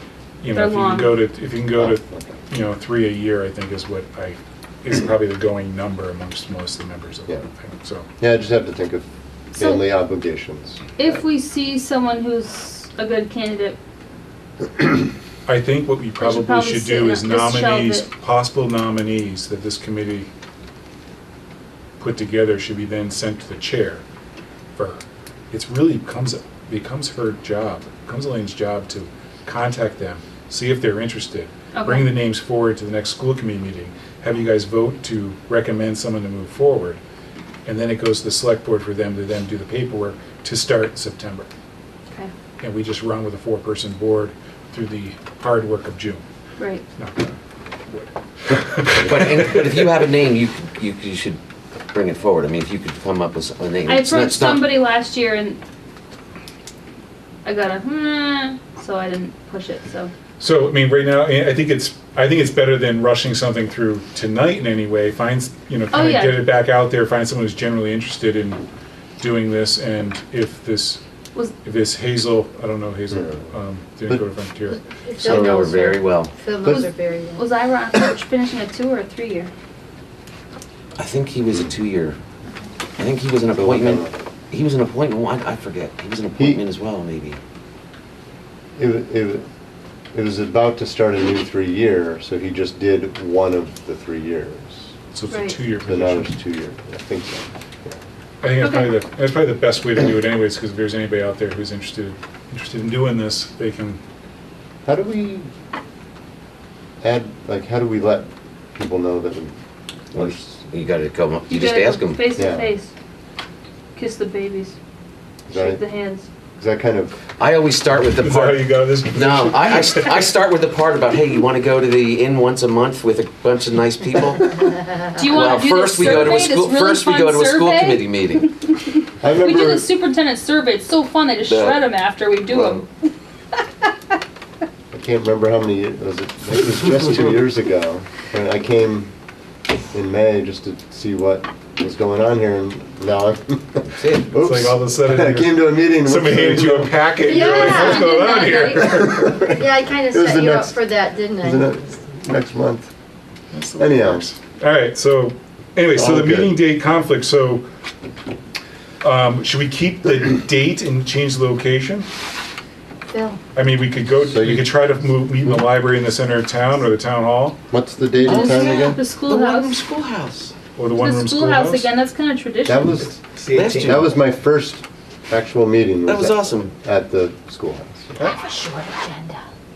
you know, They're if you can long. go to, if you can go to, Oh, okay. you know, three a year, I think is what I, is probably the going number amongst most of the members of Yeah. the thing, so. Yeah, I just have to think of So- family obligations. If we see someone who's a good candidate, I think what we probably probably should sit do and is just shelve nominees, it. possible nominees that this committee put together should be then sent to the chair for, her. it's really becomes, becomes her job, becomes Elaine's job to contact them, see if they're interested, bring Okay. the names forward to the next school committee meeting, have you guys vote to recommend someone to move forward, and then it goes to the select board for them to then do the paperwork to start in September okay, and we just run with a four-person board through the hard work of June. right. Knock on wood. But, and, but if you have a name, you, you, you should bring it forward. I mean, if you could come up with a name. I it's not- approached it's not- somebody last year and I got a hmm, so I didn't push it. So So, I mean, right now, I I think it's, I think it's better than rushing something through tonight in any way. Find, s- you know, kind of Oh, yeah. get it back out there, find someone who's generally interested in doing this, and if this, was if this Hazel, I don't know Hazel, Yeah. um, didn't go to Frontier. So Phil know her knows very well. Phil knows her very well. was Ira on coach finishing a two or a three year? I think he was a two-year, I think he was an appointment, he was an appointment, I, I forget. He was an appointment as well, maybe. It, wa- it, wa- it was about to start a new three-year, so he just did one of the three years. So it's a Right. two-year So now position. it's two-year, I think so. I think that's Okay. probably the, that's probably the best way to do it anyways, because if there's anybody out there who's interested, interested in doing this, they can, How do we add, like, how do we let people know that we, Well, You gotta come up, you just gotta ask go him. Face to Yeah. face. Kiss the babies. Right. Shake the hands. is that kind of, I always start with the is that how part. you got this? No, position? I, I, st- I start with the part about, hey, you wanna go to the inn once a month with a bunch of nice people? Do you Well, want to do this first we go survey? to a This school, really first we go fun to a school committee survey? meeting. I We do remember, the superintendent survey. It's so fun. They just The- shred them after we do Well, them. I can't remember how many, years- was it, it was just two years ago. And I came in May just to see what was going on here, and now I'm, That's it. It's like all of a sudden I you're- came to a meeting. and Somebody what's- handed you a packet, and you're like, Yeah. what's going on here? Yeah, I kinda It was the set you up next- for that, didn't Isn't I? it next month? That's the way it Anyhow, works. All right, so, anyway, so All the good. meeting date conflict, so, um, should we keep the date and change the location? Phil, I mean, we could go, So we you- could try to move, meet in the library in the center of town, or the town hall, what's the date Oh, and time yeah. again? The one-room schoolhouse. schoolhouse. or the The one-room schoolhouse schoolhouse? again. That's kind of tradition. That was, Last year. that was my first actual meeting. That was at- awesome. At the schoolhouse. short agenda.